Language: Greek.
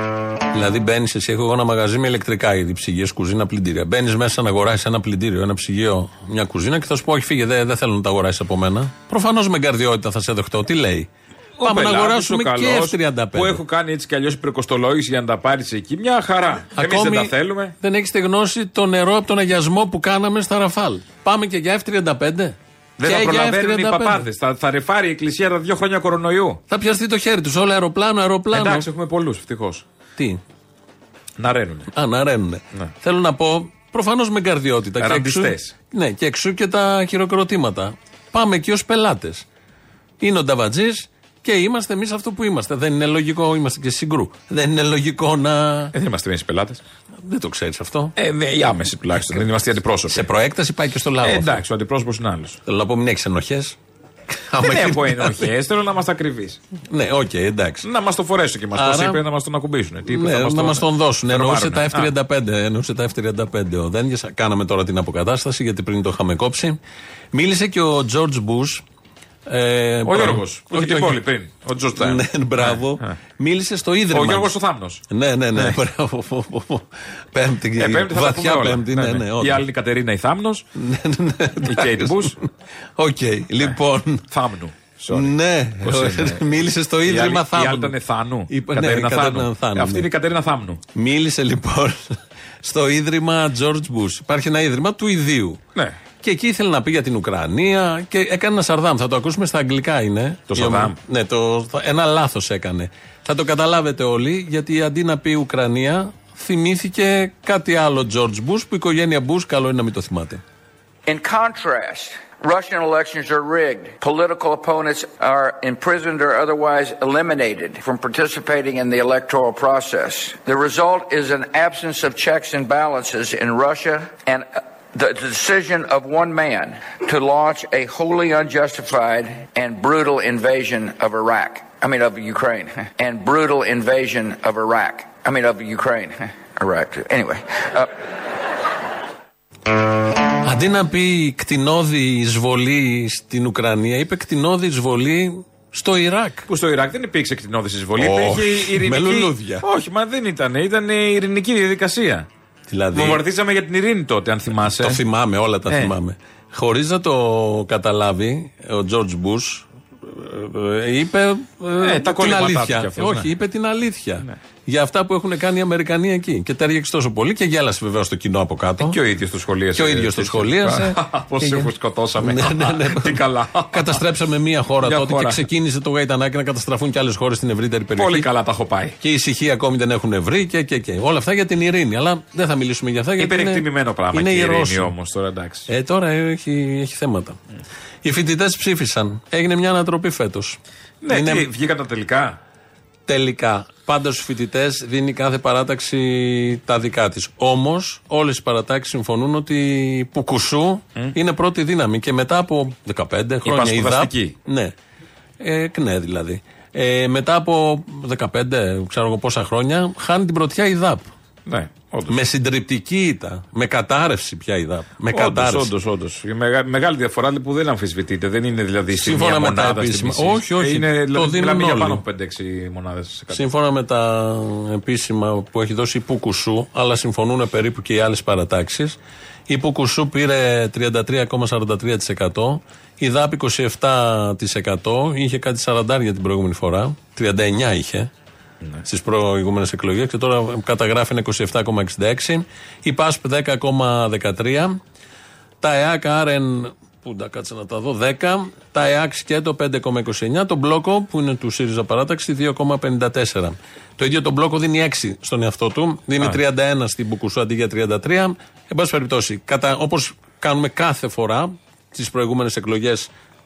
Δηλαδή μπαίνεις εσύ, έχω εγώ ένα μαγαζί με ηλεκτρικά είδη, ψυγείε, κουζίνα, πλυντήρια. Μπαίνεις μέσα να αγοράσεις ένα πλυντήριο, ένα ψυγείο, μια κουζίνα και θα σου πω: Όχι, φύγε, δεν δεν θέλω να τα αγοράσεις από μένα. Προφανώς με εγκαρδιότητα θα σε δεχτώ. Τι λέει; Ο Πάμε να πελάτης, αγοράσουμε ο καλός, και F35. Που έχω κάνει έτσι κι αλλιώς υπερκοστολόγηση για να τα πάρεις εκεί. Μια χαρά. Εμείς δεν τα θέλουμε. δεν έχει γνώση το νερό από τον αγιασμό που κάναμε στα Ραφάλ. Πάμε και για F35. Δεν Και θα για προλαβαίνουν οι F35. παπάδες. Θα, θα ρεφάρει η εκκλησία τα δύο χρόνια κορονοϊού. Θα πιαστεί το χέρι τους. Όλο αεροπλάνο, αεροπλάνο. Εντάξει, έχουμε πολλούς ευτυχώς. Τι; Να ρένουνε. Α, να ρένουνε. Ναι. Θέλω να πω, προφανώς με καρδιότητα. Και εξού, Ραντιστές. ναι, και εξού και τα χειροκροτήματα. Πάμε εκεί ως πελάτες. Είναι ο Νταβατζής και είμαστε εμείς αυτό που είμαστε. Δεν είναι λογικό, είμαστε και συγκρού. Δεν είναι λογικό να. Ε, δεν είμαστε εμείς πελάτες. Δεν το ξέρεις αυτό. Ε, ναι, οι άμεση τουλάχιστον. Δεν είμαστε οι αντιπρόσωποι. Σε προέκταση πάει και στο λαό. Ε, αυτό. εντάξει, ο αντιπρόσωπος είναι άλλος. Θέλω να πω, μην έχεις ενοχές. Δεν έχω ενοχές, θέλω να είμαστε ακριβεί. Ναι, οκ, εντάξει. Να μας το φορέσουν και μας. Πώ Άρα- είπε να μας τον ακουμπήσουν. Τι είπε, Ναι, θα μας να μας τον δώσουν. θα Εννοούσε τα ρομάρουν. Α, F35. Εννοούσε τα F35 ο Δένγε. Κάναμε τώρα την αποκατάσταση γιατί πριν το είχαμε κόψει. Μίλησε και ο George Bush. Ε, Ο Γιώργος, που είχε όχι, την όχι. πόλη πριν. Ο Τζορτζάν. Ναι, μπράβο. Ναι, ναι. Μίλησε στο ίδρυμα. Ο Γιώργος ο Θάμνος. Ναι, ναι, ναι. Μπράβο. Πέμπτη. Ε, πέμπτη θα τα πούμε βαθιά όλα. πέμπτη. Ναι, ναι, Η όντως. άλλη είναι η Κατερίνα η Θάμνο. Η Κέιτ Μπούς. Οκ, λοιπόν. Θάμνου. Sorry. Ναι, Πώς είναι; μίλησε στο Η άλλη- ίδρυμα Η Θάμνου. άλλη ήταν Θάνου. Είπε- ναι, Κατερίνα η Κατερίνα Θάνου. Θάνου, Αυτή ναι. είναι η Κατερίνα Θάμνου. Μίλησε λοιπόν στο ίδρυμα George Bush. Υπάρχει ένα ίδρυμα του ιδίου. Ναι. Και εκεί ήθελε να πει για την Ουκρανία και έκανε ένα Σαρδάμ. Θα το ακούσουμε στα αγγλικά είναι. Το Η Σαρδάμ. ομα- Ναι, το, θα- ένα λάθος έκανε. Θα το καταλάβετε όλοι γιατί αντί να πει Ουκρανία θυμήθηκε κάτι άλλο George Bush που η οικογένεια Bush καλό είναι να μην το θυμάται. In contrast, Russian elections are rigged. Political opponents are imprisoned or otherwise eliminated from participating in the electoral process. The result is an absence of checks and balances in Russia and uh, the decision of one man to launch a wholly unjustified and brutal invasion of Iraq. I mean, of Ukraine. And brutal invasion of Iraq. I mean, of Ukraine. Iraq. Anyway. Uh, Αντί να πει κτηνόδη εισβολή στην Ουκρανία, είπε κτηνόδη εισβολή στο Ιράκ. Που στο Ιράκ δεν υπήρξε κτηνόδης εισβολή. Όχι, Υπήρχε ειρηνική. με λουλούδια. Όχι, μα δεν ήταν. Ήταν ειρηνική διαδικασία. Δηλαδή, Βομβαρδίσαμε για την ειρήνη τότε, αν θυμάσαι. Το θυμάμαι, όλα τα Ε. θυμάμαι. Χωρίς να το καταλάβει, ο George Bush ε, ε, είπε ε, Ε, τα την κολλήματά του αλήθεια. κι αυτός, Όχι, ναι. είπε την αλήθεια. Για αυτά που έχουν κάνει οι Αμερικανοί εκεί. Και τέριαξε τόσο πολύ και γέλασε βεβαίως το κοινό από κάτω. Και ο ίδιος το σχολίασε. Και ο ίδιος το σχολίασε. Πώς Και σε για- σκοτώσαμε. Ναι, ναι, ναι. Τι καλά. Καταστρέψαμε μία χώρα Μια τότε χώρα. και ξεκίνησε το γαϊτανάκι να καταστραφούν και άλλες χώρες στην ευρύτερη περιοχή. Πολύ καλά τα έχω πάει. Και ησυχία ακόμη δεν έχουν βρει και, και, και. Όλα αυτά για την ειρήνη. Αλλά δεν θα μιλήσουμε για αυτά γιατί. είναι- Υπερεκτιμημένο πράγμα. Είναι και η η ειρήνη Ρώσοι. όμως τώρα εντάξει. Ε, τώρα έχει, έχει θέματα. Οι φοιτητές ψήφισαν. Έγινε μια ανατροπή φέτος. Ναι, τι, βγήκαν τα τελικά; Τελικά. Πάντα στου φοιτητές δίνει κάθε παράταξη τα δικά της. Όμως, όλες οι παρατάξεις συμφωνούν ότι η Πουκουσού είναι πρώτη δύναμη. Και μετά από 15 χρόνια η ΔΑΠ. πασπουδαστική. Ναι. Ε, ΚΝΕ δηλαδή. Ε, μετά από 15, ξέρω εγώ πόσα χρόνια, χάνει την πρωτιά η ΔΑΠ. Ναι, όντως. Με συντριπτική ήττα. Με κατάρρευση πια η ΔΑΠ. Με Όντως, κατάρρευση. όντως, όντως. Η μεγα- μεγάλη διαφορά που δεν αμφισβητείται. Δεν είναι δηλαδή στη Σύμφωνα μία με τα μονάδα στη επίσημα. μισή. Όχι, όχι. Είναι, Το δηλαδή, δίνουν μιλάμε για όλοι. πάνω από 5-6 μονάδες. Σύμφωνα με τα επίσημα που έχει δώσει η Πουκουσού, αλλά συμφωνούν περίπου και οι άλλες παρατάξεις, η Πουκουσού πήρε 33,43%, η ΔΑΠ 27%, είχε κάτι 40 για την προηγούμενη φορά, 39 είχε Ναι. στις προηγούμενες εκλογές και τώρα καταγράφει ένα 27,66, η ΠΑΣΠ 10,13, τα ΕΑΚ Άρεν, που τα κάτσε να τα δω, 10. Τα ΕΑΚ σκέτο 5,29. Το μπλόκο που είναι του ΣΥΡΙΖΑ παράταξη 2,54. Το ίδιο το μπλόκο δίνει 6 στον εαυτό του. Δίνει 31 στην Μπουκουσού αντί για 33. Εν πάση περιπτώσει, όπως κάνουμε κάθε φορά στις προηγούμενες εκλογές